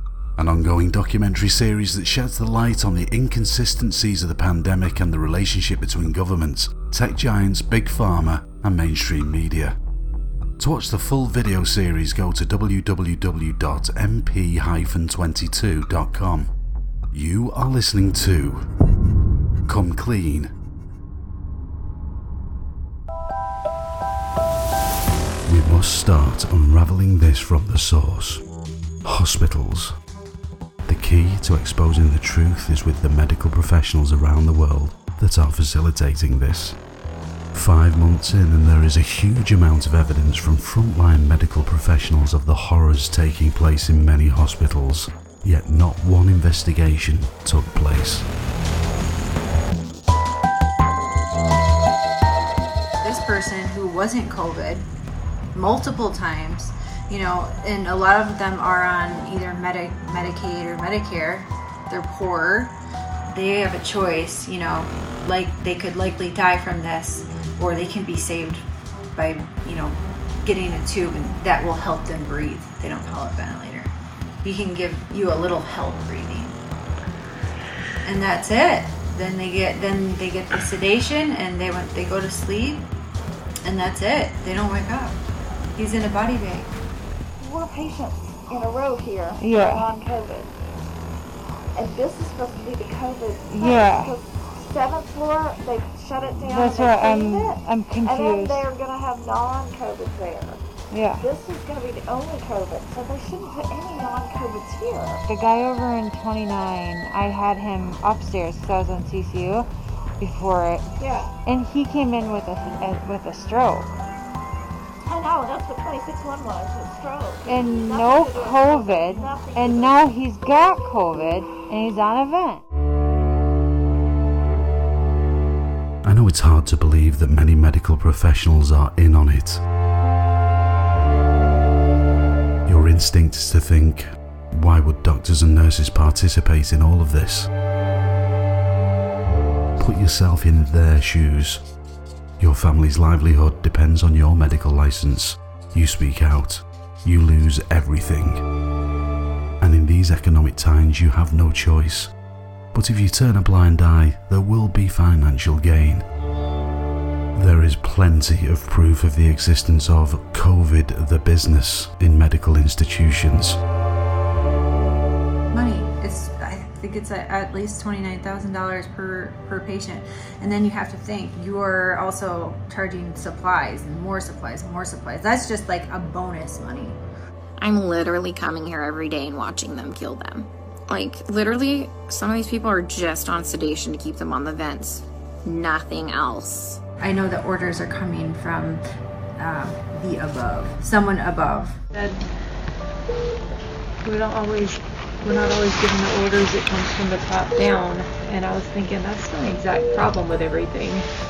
an ongoing documentary series that sheds the light on the inconsistencies of the pandemic and the relationship between governments, tech giants, big pharma, and mainstream media. To watch the full video series, go to www.mp-22.com. You are listening to Come Clean. Must start unravelling this from the source. Hospitals. The key to exposing the truth is with the medical professionals around the world that are facilitating this. Five months in, and there is a huge amount of evidence from frontline medical professionals of the horrors taking place in many hospitals, yet not one investigation took place. This person who wasn't COVID multiple times, you know, and a lot of them are on either Medi- Medicaid or Medicare. They're poor. They have a choice, you know, like they could likely die from this, or they can be saved by, you know, getting a tube and that will help them breathe. They don't call it ventilator. He can give you a little help breathing. And that's it. Then they get then they get the sedation and they went they go to sleep and that's it. They don't wake up. He's in a body bag. Four patients in a row here Yeah. on COVID. And this is supposed to be the COVID. Yeah. because Seventh floor, they shut it down. That's right, I'm- it. I'm confused. And then they're gonna have non-COVID there. Yeah. This is gonna be the only COVID, so they shouldn't put any non-COVIDs here. The guy over in 29, I had him upstairs because I was on CCU before it, Yeah. and he came in with a with a stroke I know, that's what twenty-six one was, a stroke. and Nothing no to do with COVID, Nothing and now he's got COVID and he's on a vent. I know it's hard to believe that many medical professionals are in on it. Your instinct is to think, why would doctors and nurses participate in all of this? Put yourself in their shoes. Your family's livelihood depends on your medical license. You speak out, you lose everything. And in these economic times, you have no choice. But if you turn a blind eye, there will be financial gain. There is plenty of proof of the existence of COVID the business in medical institutions. Think it's at, at least twenty nine thousand dollars per per patient, and then you have to think you are also charging supplies and more supplies, and more supplies. That's just like a bonus money. I'm literally coming here every day and watching them kill them. Like, literally, some of these people are just on sedation to keep them on the vents. Nothing else. I know that orders are coming from um, the above, someone above. said we don't always we're not always given the orders it comes from the top down. And i was thinking that's the exact problem with everything.